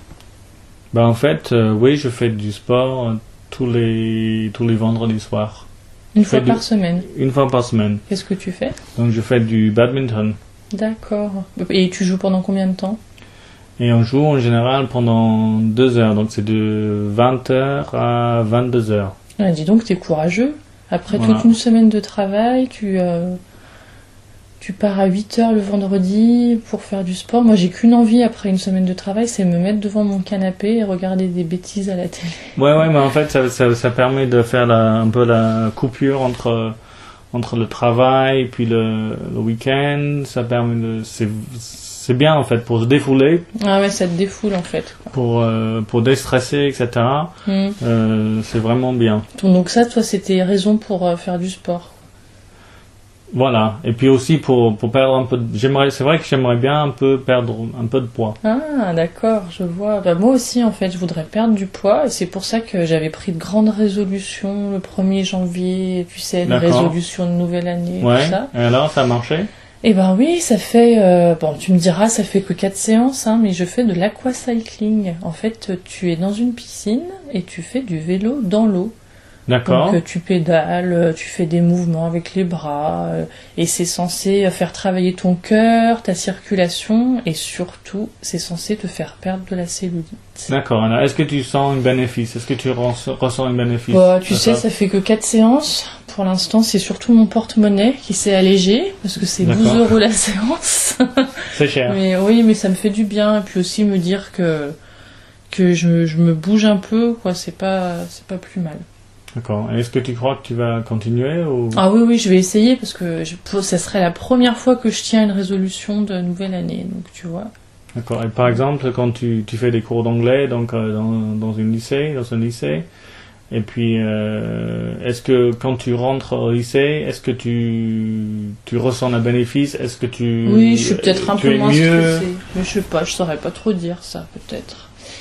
Bah en fait, euh, oui, je fais du sport euh, tous les tous les vendredis soirs, Une fois du- par semaine. une fois par semaine. Qu'est-ce que tu fais Donc je fais du badminton D'accord. Et tu joues pendant combien de temps et on joue en général pendant deux heures. Donc c'est de 20h à 22h. Ah, Dis donc, t'es courageux. Après Voilà. toute une semaine de travail, tu, euh, tu pars à 8h le vendredi pour faire du sport. Moi, j'ai qu'une envie après une semaine de travail, c'est me mettre devant mon canapé et regarder des bêtises à la télé. Ouais, ouais, mais en fait, ça, ça, ça permet de faire la- un peu la coupure entre, entre le travail et puis le, le week-end. Ça permet de. C'est c'est bien, en fait, pour se défouler, Ah ouais, ça te défoule en fait. quoi. pour, euh, pour déstresser, etc. Hmm. Euh, c'est vraiment bien. Donc ça, toi, c'était raison pour euh, faire du sport. Voilà. Et puis aussi pour, pour perdre un peu de. J'aimerais, c'est vrai que j'aimerais bien un peu perdre un peu de poids. Ah, d'accord, je vois. Bah, moi aussi, en fait, je voudrais perdre du poids. et C'est pour ça que j'avais pris de grandes résolutions le 1er janvier, tu sais, les D'accord. résolutions de nouvelle année, Ouais. tout ça. Et alors, ça a marché Eh ben oui, ça fait... euh, bon, tu me diras, ça fait que quatre séances, hein, mais je fais de l'aquacycling. En fait, tu es dans une piscine et tu fais du vélo dans l'eau. D'accord. Donc euh, tu pédales, euh, tu fais des mouvements avec les bras, euh, et c'est censé euh, faire travailler ton cœur, ta circulation, et surtout, c'est censé te faire perdre de la cellulite. D'accord. Alors, est-ce que tu sens un bénéfice Est-ce que tu ren- ressens un bénéfice Bah, tu sais, D'accord. ça fait que quatre séances. Pour l'instant, c'est surtout mon porte-monnaie qui s'est allégé, parce que c'est 12 D'accord. euros la séance. C'est cher. mais oui, mais ça me fait du bien, et puis aussi me dire que que je, je me bouge un peu, quoi, c'est pas, c'est pas plus mal. D'accord. Et Est-ce que tu crois que tu vas continuer ou... Ah oui, oui, je vais essayer parce que je, pour- ça serait la première fois que je tiens une résolution de nouvelle année, donc tu vois. D'accord. Et par exemple, quand tu, tu fais des cours d'anglais, donc euh, dans, dans une lycée, dans un lycée, et puis euh, est-ce que quand tu rentres au lycée, est-ce que tu, tu ressens un bénéfice Est-ce que tu oui, je suis peut-être un Hmm, tu peu es moins mieux stressée. Mais je sais pas, je saurais pas trop dire ça, peut-être.